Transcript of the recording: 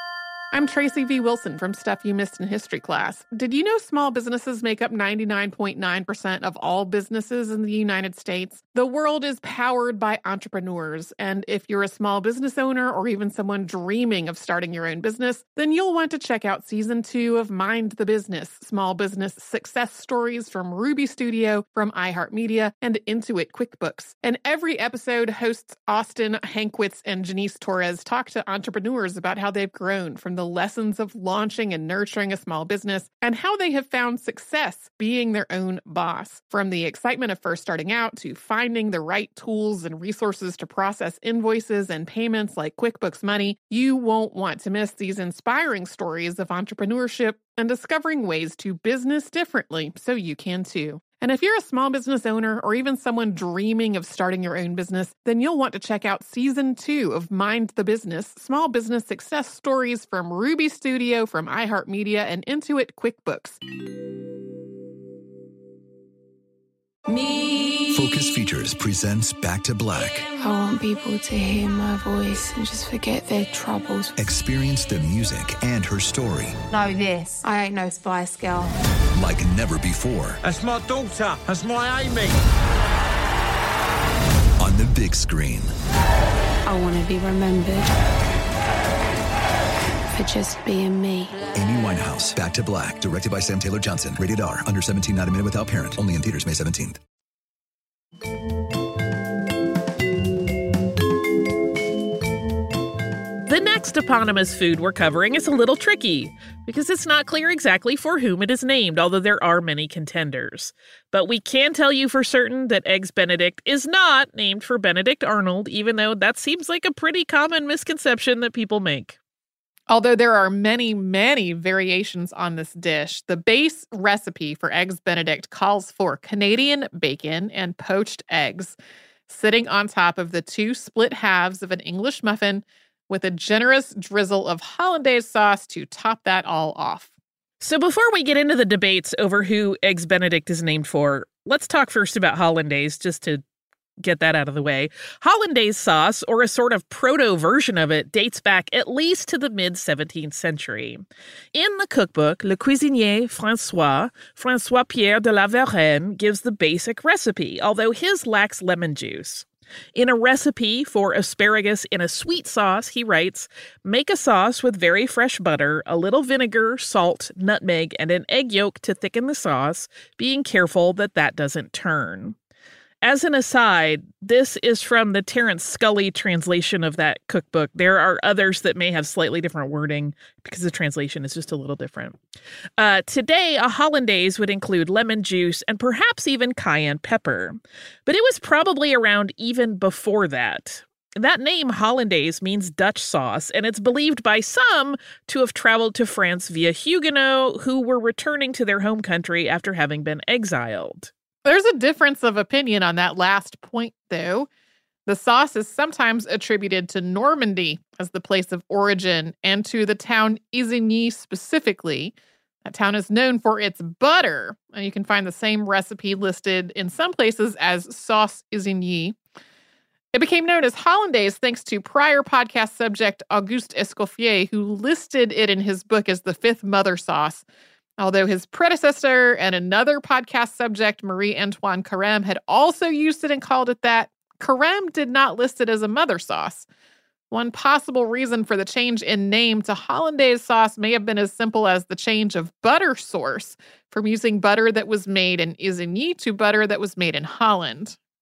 I'm Tracy V. Wilson from Stuff You Missed in History class. Did you know small businesses make up 99.9% of all businesses in the United States? The world is powered by entrepreneurs, and if you're a small business owner or even someone dreaming of starting your own business, then you'll want to check out season two of Mind the Business Small Business Success Stories from Ruby Studio, from iHeartMedia, and Intuit QuickBooks. And every episode, hosts Austin Hankwitz and Janice Torres talk to entrepreneurs about how they've grown from the lessons of launching and nurturing a small business and how they have found success being their own boss. From the excitement of first starting out to finding the right tools and resources to process invoices and payments like QuickBooks Money, you won't want to miss these inspiring stories of entrepreneurship and discovering ways to business differently so you can too. And if you're a small business owner or even someone dreaming of starting your own business, then you'll want to check out season two of Mind the Business Small Business Success Stories from Ruby Studio, from iHeartMedia, and Intuit QuickBooks. Me. Focus Features presents Back to Black. I want people to hear my voice and just forget their troubles. Experience the music and her story Know this. I ain't no Spice Girl. like never before That's my daughter. That's my Amy. on the big screen. I want to be remembered for just being me. Amy Winehouse, Back to Black, directed by Sam Taylor Johnson. Rated R, under 17, not a minute without parent. Only in theaters May 17th. The next eponymous food we're covering is a little tricky because it's not clear exactly for whom it is named, although there are many contenders. But we can tell you for certain that Eggs Benedict is not named for Benedict Arnold, even though that seems like a pretty common misconception that people make. Although there are many, many variations on this dish, the base recipe for Eggs Benedict calls for Canadian bacon and poached eggs sitting on top of the two split halves of an English muffin with a generous drizzle of hollandaise sauce to top that all off. So before we get into the debates over who Eggs Benedict is named for, let's talk first about hollandaise just to get that out of the way. Hollandaise sauce, or a sort of proto version of it, dates back at least to the mid 17th century. In the cookbook, Le Cuisinier Francois, Francois Pierre de la Varenne, gives the basic recipe, although his lacks lemon juice. In a recipe for asparagus in a sweet sauce, he writes Make a sauce with very fresh butter, a little vinegar, salt, nutmeg, and an egg yolk to thicken the sauce, being careful that that doesn't turn. As an aside, this is from the Terence Scully translation of that cookbook. There are others that may have slightly different wording because the translation is just a little different. Uh, today, a hollandaise would include lemon juice and perhaps even cayenne pepper, but it was probably around even before that. That name, hollandaise, means Dutch sauce, and it's believed by some to have traveled to France via Huguenots who were returning to their home country after having been exiled. There's a difference of opinion on that last point, though. The sauce is sometimes attributed to Normandy as the place of origin and to the town Isigny specifically. That town is known for its butter. And you can find the same recipe listed in some places as sauce Isigny. It became known as hollandaise thanks to prior podcast subject Auguste Escoffier, who listed it in his book as the fifth mother sauce. Although his predecessor and another podcast subject, Marie Antoine Carême, had also used it and called it that, Carême did not list it as a mother sauce. One possible reason for the change in name to hollandaise sauce may have been as simple as the change of butter source from using butter that was made in Isigny to butter that was made in Holland.